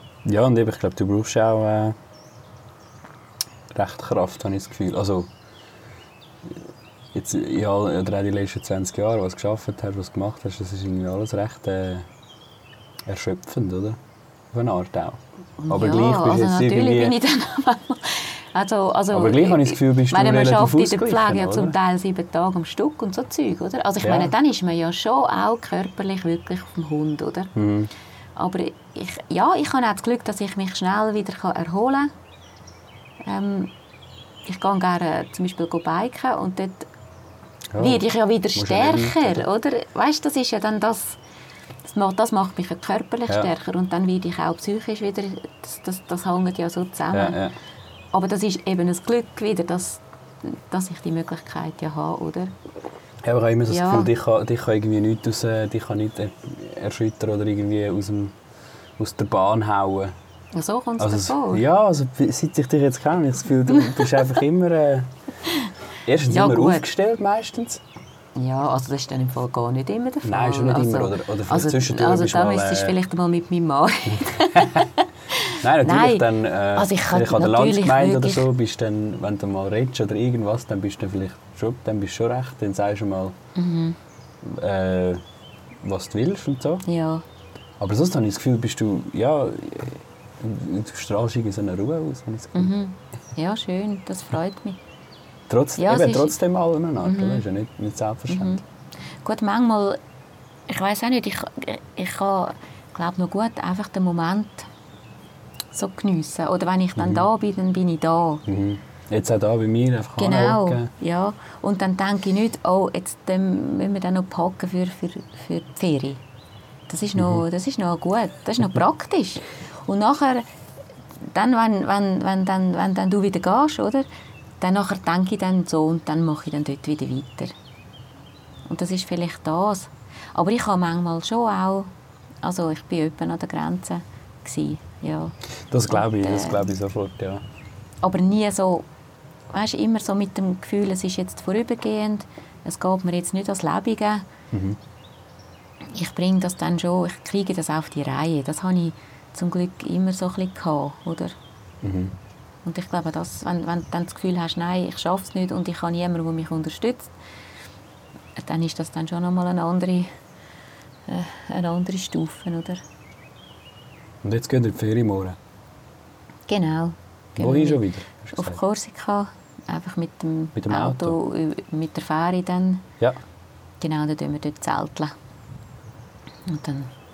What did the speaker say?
Ja, und eben, ich glaube, du brauchst auch äh, recht Kraft, habe ich das Gefühl. Also, jetzt in all, oder auch die letzten 20 Jahre, was du geschafft hast, was du gemacht hast, das ist irgendwie alles recht äh, erschöpfend, oder? Auf eine Art auch. Aber ja, gleich bist du also jetzt natürlich bin ich dann also, also, Aber gleich habe ich das Gefühl, bist du meine, man relativ schafft in der Pflege ja zum? Teil sieben Tage am Stück und so Zeug, oder? Also ich Ja. meine, dann ist man ja schon auch körperlich wirklich auf dem Hund, oder? Mhm. Aber ich, ja, ich habe auch das Glück, dass ich mich schnell wieder erholen kann. Ähm, ich gehe gerne zum Beispiel biken und dort Ja, werde ich ja wieder stärker, oder? Weißt, das ist ja dann das, das macht, mich körperlich Ja. stärker und dann werde ich auch psychisch wieder, das, das, das hängt ja so zusammen. Ja. Aber das ist eben ein Glück wieder, dass, dass ich die Möglichkeit ja habe, oder? Ja, aber ich habe immer so das. Gefühl, dich kann, dich kann irgendwie nichts aus, äh, dich kann nicht erschüttern oder irgendwie aus, dem, aus der Bahn hauen. Ja, so kommt es Also, vor. ja, also seit ich dich jetzt kenne, ich das Gefühl, du bist einfach immer... Äh, erstens Ja, immer gut. aufgestellt meistens. Ja, also das ist dann im Fall gar nicht immer der Fall. Nein, schon nicht also, immer, oder- oder vielleicht also, zwischendurch Also da müsstest du äh, vielleicht mal mit meinem Mann Nein, natürlich Nein. dann... Äh, Also ich vielleicht an der natürlich Landsgemeinde oder so, bist dann, wenn du mal redest oder irgendwas, dann bist du vielleicht schon, dann bist schon recht, dann sagst du mal... Mhm. äh, was du willst und so. Ja. Aber sonst habe ich das Gefühl, bist du, ja, du strahlst irgendwie so eine Ruhe aus. Mhm. Ja, schön, das freut mich. Trotz, Ja, eben, trotzdem allem eine Art, oder? ist ja nicht, nicht selbstverständlich. Gut, manchmal, ich weiß auch nicht, ich, ich kann, glaube noch gut einfach den Moment so geniessen. Oder wenn ich dann da bin, dann bin ich da. Mhm. Jetzt auch da bei mir einfach Genau, ja. Und dann denke ich nicht, oh, jetzt ähm, müssen wir dann noch packen für, für, für die Ferien. Das ist, noch, das ist noch gut, das ist noch praktisch. Und nachher, dann, wenn, wenn, wenn, dann, wenn dann du wieder gehst, oder? Dann nachher denke ich dann so und dann mache ich dann dort wieder weiter. Und das ist vielleicht das. Aber ich habe manchmal schon auch, also ich bin etwa an der Grenze gewesen, ja. Das glaube ich, Und, das äh, glaube ich sofort, ja. aber nie so, weißt du, immer so mit dem Gefühl, es ist jetzt vorübergehend, es geht mir jetzt nicht ans Lebige. Mhm. Ich bringe das dann schon, ich kriege das auf die Reihe. Das habe ich zum Glück immer so ein bisschen gehabt, oder? Mhm. Und ich glaube, dass, wenn, wenn du dann das Gefühl hast, nein, ich schaffe es nicht und ich habe niemanden, der mich unterstützt, dann ist das dann schon nochmal eine andere, äh, eine andere Stufe, oder? Und jetzt geht ihr in die Ferien morgen. Genau. Gehen Wohin wir schon wieder? Auf? Korsika, einfach mit dem, Mit dem Auto, ü- mit der Fähre dann. Ja. Genau, dann tun wir dort zelteln. Und dann